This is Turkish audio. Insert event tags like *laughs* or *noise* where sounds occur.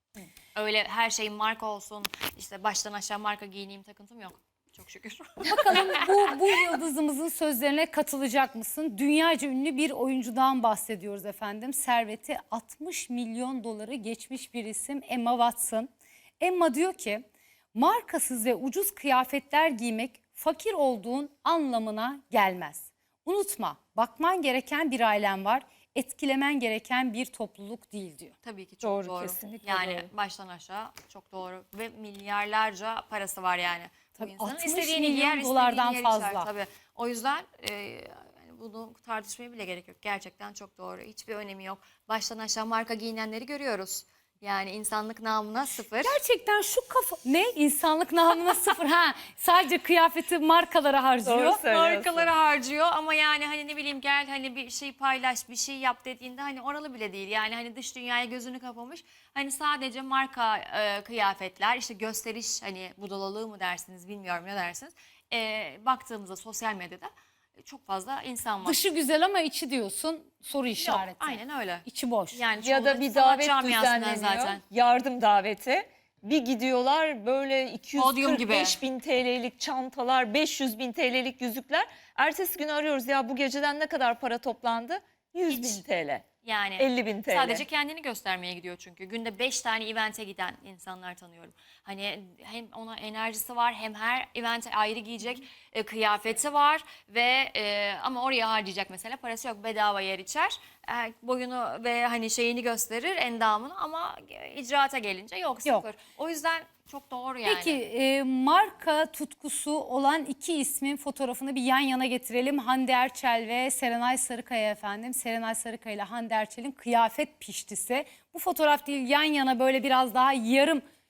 Öyle her şeyin marka olsun işte baştan aşağı marka giyineyim takıntım yok. Çok şükür. *laughs* Bakalım bu, bu yıldızımızın sözlerine katılacak mısın? Dünyaca ünlü bir oyuncudan bahsediyoruz efendim. Serveti 60 milyon doları geçmiş bir isim Emma Watson. Emma diyor ki markasız ve ucuz kıyafetler giymek fakir olduğun anlamına gelmez. Unutma bakman gereken bir ailen var etkilemen gereken bir topluluk değil diyor. Tabii ki çok Doğru, doğru. kesinlikle yani doğru. baştan aşağı çok doğru ve milyarlarca parası var yani. Bu Tabii, insanın 60 istediğini milyon istediğini dolardan yer fazla. içer tabii. O yüzden e, bunu tartışmaya bile gerek yok. Gerçekten çok doğru. Hiçbir önemi yok. Baştan aşağı marka giyinenleri görüyoruz. Yani insanlık namına sıfır. Gerçekten şu kafa... Ne? İnsanlık namına *laughs* sıfır. Ha, sadece kıyafeti markalara harcıyor. Doğru söylüyorsun. Markaları harcıyor ama yani hani ne bileyim gel hani bir şey paylaş bir şey yap dediğinde hani oralı bile değil. Yani hani dış dünyaya gözünü kapamış. Hani sadece marka e, kıyafetler işte gösteriş hani budalalığı mı dersiniz bilmiyorum ne dersiniz. E, baktığımızda sosyal medyada çok fazla insan var. Dışı güzel ama içi diyorsun soru Yok, işareti. aynen öyle. İçi boş. Yani ya da bir davet düzenleniyor. Yardım daveti. Bir gidiyorlar böyle Podyum gibi. 245 bin TL'lik çantalar, 500 bin TL'lik yüzükler. Ertesi gün arıyoruz ya bu geceden ne kadar para toplandı? 100 Hiç. bin TL, Yani 50 bin TL. Sadece kendini göstermeye gidiyor çünkü. Günde 5 tane event'e giden insanlar tanıyorum. Hani hem ona enerjisi var hem her event'e ayrı giyecek e, kıyafeti var ve e, ama oraya harcayacak mesela parası yok bedava yer içer. E, boyunu ve hani şeyini gösterir endamını ama icraata gelince yok Yok. sıfır. O yüzden çok doğru yani. Peki e, marka tutkusu olan iki ismin fotoğrafını bir yan yana getirelim. Hande Erçel ve Serenay Sarıkaya efendim. Serenay Sarıkaya ile Hande Erçel'in kıyafet piştisi. Bu fotoğraf değil yan yana böyle biraz daha yarım